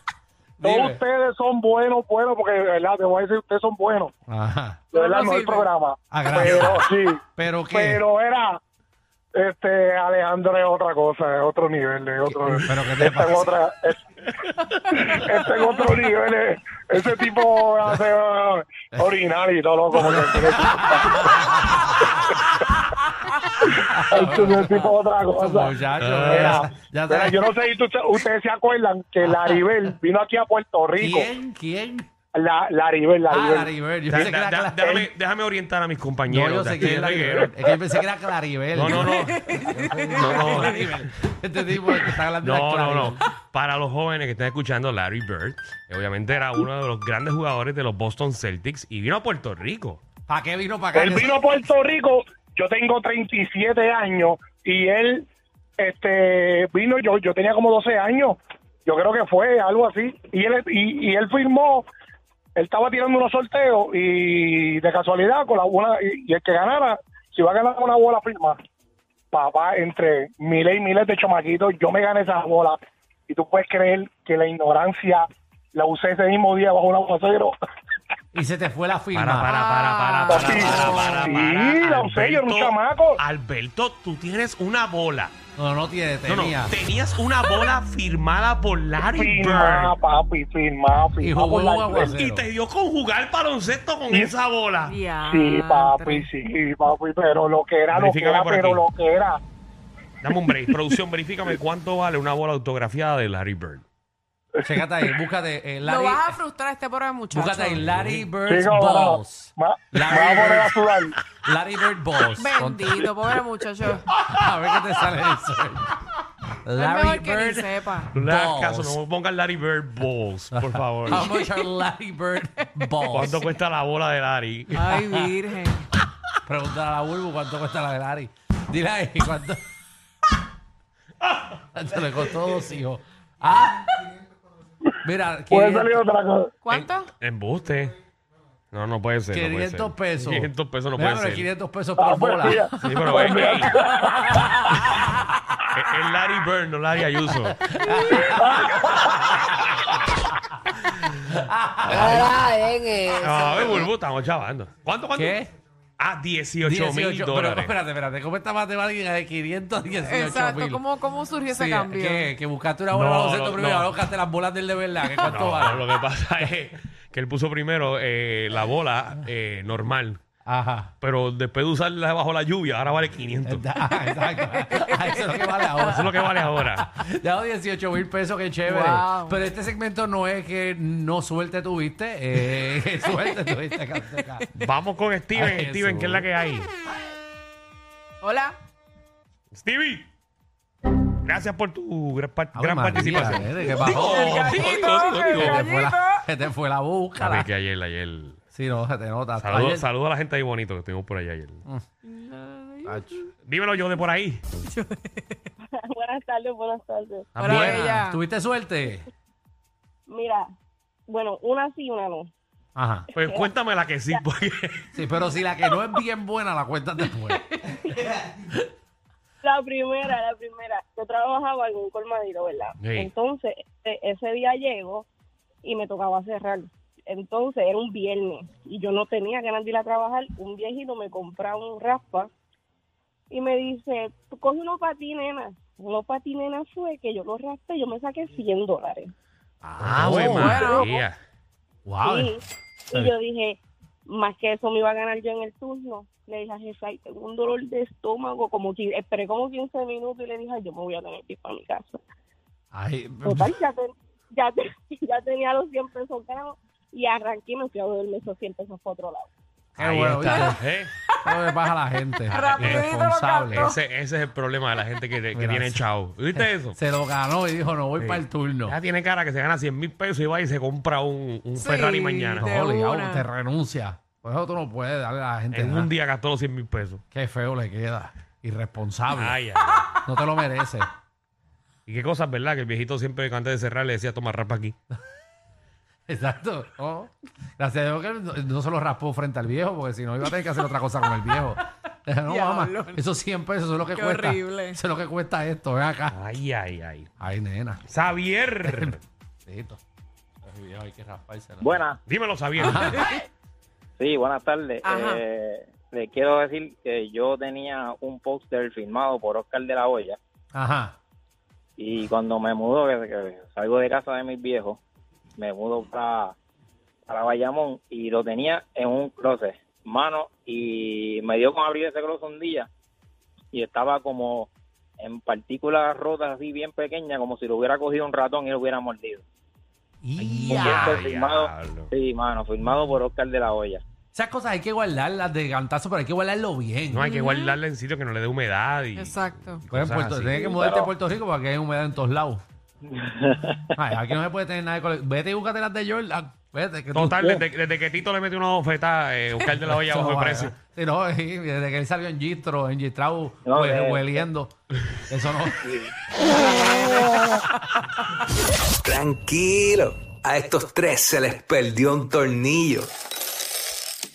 Todos Dime. ustedes son buenos, buenos, porque de verdad, te voy a decir, ustedes son buenos. Ajá. De verdad, No, no no hay sirve. programa. Ah, gracias. Pero sí. Pero qué. Pero era, este, Alejandro es otra cosa, es otro nivel, es otro. pero qué te está en pasa? otra, es, está en otro nivel. es- ese tipo hace ah, orinar y todo loco. Porque Ese tipo es otra cosa. Muchachos, Mira, Ah, ya, ya Ah. mira, te- yo no sé si tú- ustedes se acuerdan que Laribel vino aquí a Puerto Rico. ¿Quién? ¿Quién? La, Laribel, Ah, Laribel. Laribel. Yo Da- pensé que da- era da- Cla- déjame, déjame orientar a mis No, compañeros. yo de sé aquí que de es Laribel. reguero. Es que yo pensé que era Claribel. No, no, no. no. Este tipo que está hablando de No, las no, no. Claribel. Para los jóvenes que están escuchando, Larry Bird, eh, obviamente era uno de los grandes jugadores de los Boston Celtics y vino a Puerto Rico. ¿Para qué vino para acá? Él vino a Puerto Rico, yo tengo 37 años y él este vino yo yo tenía como 12 años. Yo creo que fue algo así y él y, y él firmó él estaba tirando unos sorteos y de casualidad con la una y, y el que ganara si va a ganar una bola firma. Papá, entre miles y miles de chamaquitos, yo me gané esa bola. Y tú puedes creer que la ignorancia la usé ese mismo día bajo un aguacero. Y se te fue la firma. Para, para, para, para, para, Ah. para, Sí, para, sí, para. la usé, yo era un chamaco. Alberto, tú tienes una bola. No, no tiene, No, no, tenía. tenías una bola firmada por Larry Firma, Bird. papi, firma, Y firma. jugó por un la- aguacero. Y te dio conjugar baloncesto con esa bola. Sí, papi, sí, papi, pero lo que era, lo que Verifícame era, por pero aquí. lo que era. Dame un break. Producción, verifícame cuánto vale una bola autografiada de Larry Bird. Chécate ahí, búscate eh, Lo Larry. vas a frustrar a este pobre muchacho. Búscate ahí, Larry Bird Chico, Balls. me va me va a Larry poner a Bird, sudar. Larry Bird Balls. Bendito, pobre muchacho. A ver qué te sale eso. es Larry mejor que ni Bird. sepa. No le hagas caso, Balls. no me pongas Larry Bird Balls, por favor. How much are Larry Bird Balls? ¿Cuánto cuesta la bola de Larry? Ay, virgen. Pregúntale a la Bulbu cuánto cuesta la de Larry. Dile ahí cuánto. Se le costó dos hijos. Ah. Mira, Puede salir 500, otra cosa. ¿Cuánto? Embuste. No, no puede ser. no puede ser. 500 pesos. 500 pesos no Mira, puede pero ser. 500 pesos Ah, por pues, bola. mira. Sí, pero es, es- es Larry Bird, no Larry Ayuso. A ver, Bulbu, estamos chavando. ¿Cuánto, cuánto? ¿Qué? Ah, 18 mil 18, Pero dólares. espérate, espérate. ¿Cómo esta matemática de 518 mil? Exacto, ¿cómo, cómo surgió ese Sí, cambio? Que, que buscaste una bola No, de baloncesto no, primero, no. ahora buscaste las bolas del de verdad. que ¿Cuánto No, vale? lo que pasa es que él puso primero eh, la bola eh, normal, Ajá. pero después de usarla bajo la lluvia, ahora vale 500. Eso Ah, Exacto. Ah, Eso es lo que vale ahora. es lo que vale ahora. Ya 18 mil pesos, qué chévere. Wow. Pero este segmento no es que no suerte tuviste, eh, que suerte tuviste. Canto acá. Vamos con Steven, Ay, Steven, Jesús. que es la que hay. Hola. Stevie, gracias por tu gran, par- Ave gran María, participación. eh, ¿Qué pasó? Digo, digo, Oh, digo, digo. Se te fue la, se te fue la busca. A ver, la- que ayer, ayer. Sí, no, se te nota. Saludo, Ayer- saludo a la gente ahí bonito que estuvimos por allá ayer. Ach. Dímelo yo de por ahí. Buenas tardes, buenas tardes. Hola, Buena. bella. ¿Tuviste suerte? Mira, bueno, una sí, una no. Ajá. Pues cuéntame la que sí, porque Sí, pero si la que no es bien buena, la cuentas después. La primera, la primera. Yo trabajaba en un colmadito, ¿verdad? Sí. Entonces, e- ese día llego y me tocaba cerrar. Entonces, era un viernes y yo no tenía ganas de ir a trabajar. Un viejito me compra un raspa y me dice, tú coge uno para ti, nena. Uno para ti, nena, fue que yo lo raspé yo me saqué 100 dólares. Ah, Oh, güey, bueno. María. Wow. Sí. Y yo dije, más que eso me iba a ganar yo en el turno. Le dije a jefe, "Ay, tengo un dolor de estómago, como que esperé como 15 minutos y le dije, "Ay, yo me voy a tener que ir para mi casa. Ay, Total, ya, ten- ya, te- ya tenía los 100 pesos ganados y arranqué y me fui a beberme esos 100 pesos por otro lado. qué bueno, ¿viste? ¿eh? Todo le pasa a la gente. Rapidito lo Irresponsable. Ese, ese es el problema de la gente que, que Mira, tiene sí. chao. ¿Viste eso? Se lo ganó y dijo, no voy Sí. para el turno. Ya tiene cara que se gana 100 mil pesos y va y se compra un, un Sí. Ferrari mañana. De No, obligado, una. te renuncia. Por eso tú no puedes darle a la gente En nada. un día gastó los 100 mil pesos. Qué feo le queda. Irresponsable. Ay, ay. No te lo mereces. Y qué cosas, ¿verdad? Que el viejito siempre antes de cerrar le decía, toma rapa aquí. Exacto. Oh. No. Gracias a Dios que no, no se lo raspó frente al viejo, porque si no iba a tener que hacer otra cosa con el viejo. No, mamá. Diablo. Esos 100 pesos eso es lo que Qué cuesta. horrible. Eso es lo que cuesta esto. Ven acá. Ay, ay, ay. Ay, nena. Xavier. Listo. El viejo hay que raspárselo. Buenas, Dímelo, Xavier. sí, buenas tardes. Ajá. Eh, le quiero decir que yo tenía un póster firmado por Oscar de la Hoya Ajá. y cuando me mudo, que, que salgo de casa de mis viejos, me mudo para, para Bayamón y lo tenía en un closet, mano, y me dio con abrir ese closet un día y estaba como en partículas rotas así bien pequeñas, como si lo hubiera cogido un ratón y lo hubiera mordido. Y Un póster diablo. firmado, sí, mano, firmado por Oscar de la Hoya. Esas cosas hay que guardarlas de gantazo, pero hay que guardarlo bien. No hay que guardarle en sitio que no le dé humedad. Y... Exacto. Por cosas ejemplo, así. tienes que mudarte Claro. a Puerto Rico porque hay humedad en todos lados. Ay, aquí no se puede tener nada de colección. Vete y búscate las de Jordan. Vete, que tú- Total, desde, desde que Tito le metió una bofeta, eh, Oscar de la olla Eso bajo no el va, precio. ¿verdad? Sí, no, sí, desde que él salió en Gistro, en Gistrau, No, hue- eh, hueliendo. Eso no. Tranquilo, a estos tres se les perdió un tornillo.